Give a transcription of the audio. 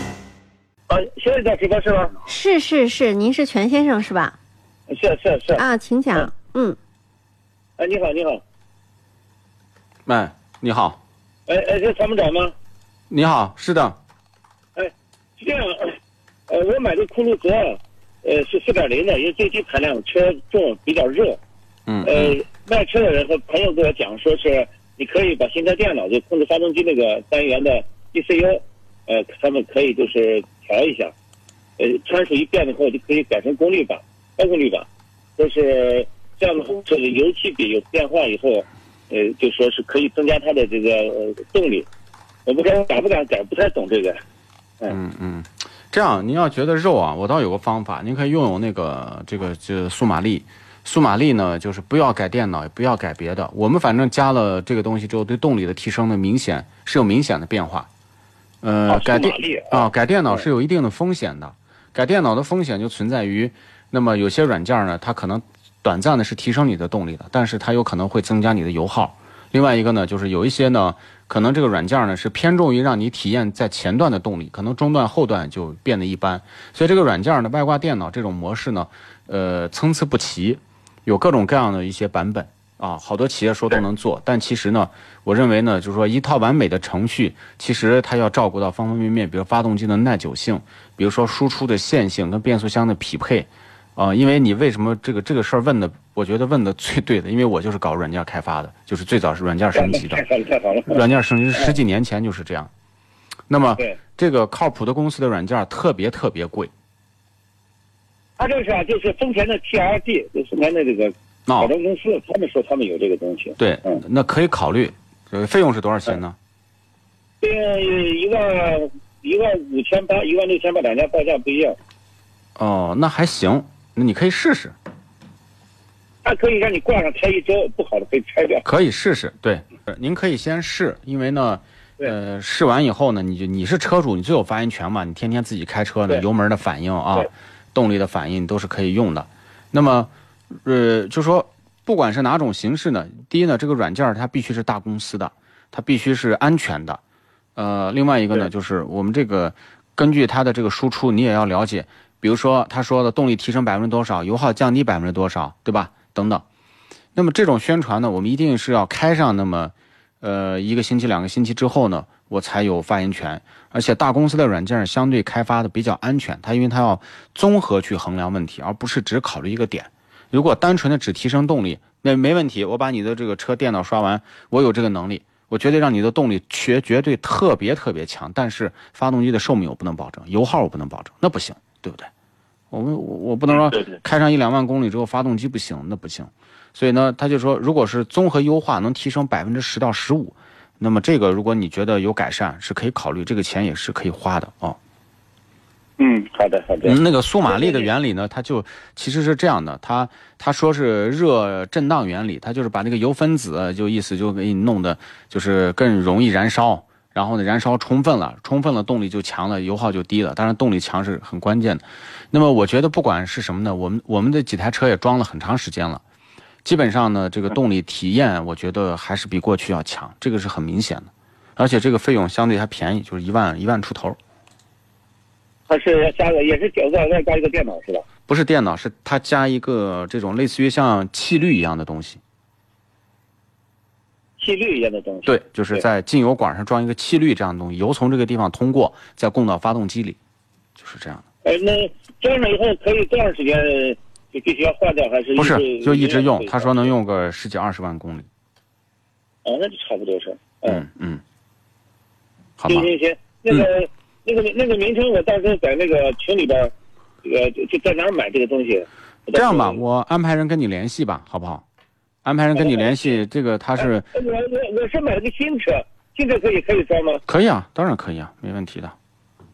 呃，现在在直播室吗？是是是，您是全先生是吧？是是是。啊，请讲。嗯，哎，你好，你好。喂，你好，哎哎，是参谋长吗？你好，是的，是哎这样，呃，我买的酷路泽，呃，是四点零的，因为最低排量，车重，比较热。嗯，呃，卖车的人和朋友跟我讲，说是你可以把新车电脑就控制发动机那个单元的 ECU，呃，他们可以就是调一下，呃，参数一变了以后就可以改成功率版、高功率版，就是这样的话，这个油气比有变化以后，呃，就说是可以增加它的这个、呃动力。我不知道敢不敢改，不太懂这个。嗯嗯，这样您要觉得肉啊，我倒有个方法，您可以用用那个这个这个、速马力。速马力呢，就是不要改电脑，也不要改别的。我们反正加了这个东西之后，对动力的提升呢，明显是有明显的变化。呃，啊改速电马力啊、啊改电脑是有一定的风险的。改电脑的风险就存在于，那么有些软件呢，它可能短暂的是提升你的动力的，但是它有可能会增加你的油耗。另外一个呢，就是有一些呢，可能这个软件呢是偏重于让你体验在前段的动力，可能中段、后段就变得一般。所以这个软件呢，外挂电脑这种模式呢，呃，参差不齐，有各种各样的一些版本啊，好多企业说都能做，但其实呢，我认为呢，就是说一套完美的程序，其实它要照顾到方方面面，比如发动机的耐久性，比如说输出的线性跟变速箱的匹配。啊、因为你为什么这个这个事儿问的，我觉得问的最对的，因为我就是搞软件开发的，就是最早是软件升级的太，好了，太好了。软件升级是十几年前就是这样。那么对，这个靠谱的公司的软件特别特别贵，它这个是啊，就是丰田的 TRD，就丰田的这个那、保装公司，他们说他们有这个东西。啊对嗯，那可以考虑。呃，费用是多少钱呢？这个呃一万一万五千八、一万六千八，两家报价不一样，哦，那还行，那你可以试试，它可以让你挂上开一周，不好的可以拆掉。可以试试。对，呃您可以先试，因为呢，对呃，试完以后呢，你就你是车主，你最有发言权嘛，你天天自己开车呢，对油门的反应啊对，动力的反应都是可以用的。那么，呃，就说不管是哪种形式呢，第一呢，这个软件儿它必须是大公司的，它必须是安全的。呃，另外一个呢，对就是我们这个根据它的这个输出，你也要了解，比如说他说的动力提升百分之多少，油耗降低百分之多少，对吧？等等。那么这种宣传呢，我们一定是要开上那么，呃，一个星期、两个星期之后呢，我才有发言权。而且大公司的软件相对开发的比较安全，它因为它要综合去衡量问题，而不是只考虑一个点。如果单纯的只提升动力，那没问题。我把你的这个车电脑刷完，我有这个能力，我绝对让你的动力绝绝对特别特别强。但是发动机的寿命我不能保证，油耗我不能保证，那不行，对不对？我们我我不能说对对开上一两万公里之后发动机不行，那不行。所以呢，他就说，如果是综合优化能提升百分之十到十五，那么这个如果你觉得有改善，是可以考虑，这个钱也是可以花的哦。嗯，好的，好的。嗯，那个速马力的原理呢，它就其实是这样的，它它说是热震荡原理，它就是把那个油分子就意思就给你弄的，就是更容易燃烧，然后呢燃烧充分了，充分了动力就强了，油耗就低了。当然动力强是很关键的。那么我觉得不管是什么呢，我们我们的几台车也装了很长时间了，基本上呢这个动力体验我觉得还是比过去要强，这个是很明显的，而且这个费用相对还便宜，就是一万一万出头。它是要加个，也是九万外加一个电脑是吧？不是电脑，是它加一个这种类似于像气滤一样的东西。气滤一样的东西。对，就是在进油管上装一个气滤这样的东西，油从这个地方通过，再供到发动机里，就是这样的。呃，那装上以后可以多长时间就必须要换掉，还是不是，就一直用。他说能用。用个十几二十万公里。啊，那就差不多是。嗯，嗯嗯，好就吗？嗯那些那个那个那个名称，我到时候在那个群里边，呃，就就在哪儿买这个东西。我到这时候样吧，我安排人跟你联系吧，好不好？安排人跟你联系，这个他是我呃我我是买了个新车，新车可以可以装吗？可以啊，当然可以啊，没问题的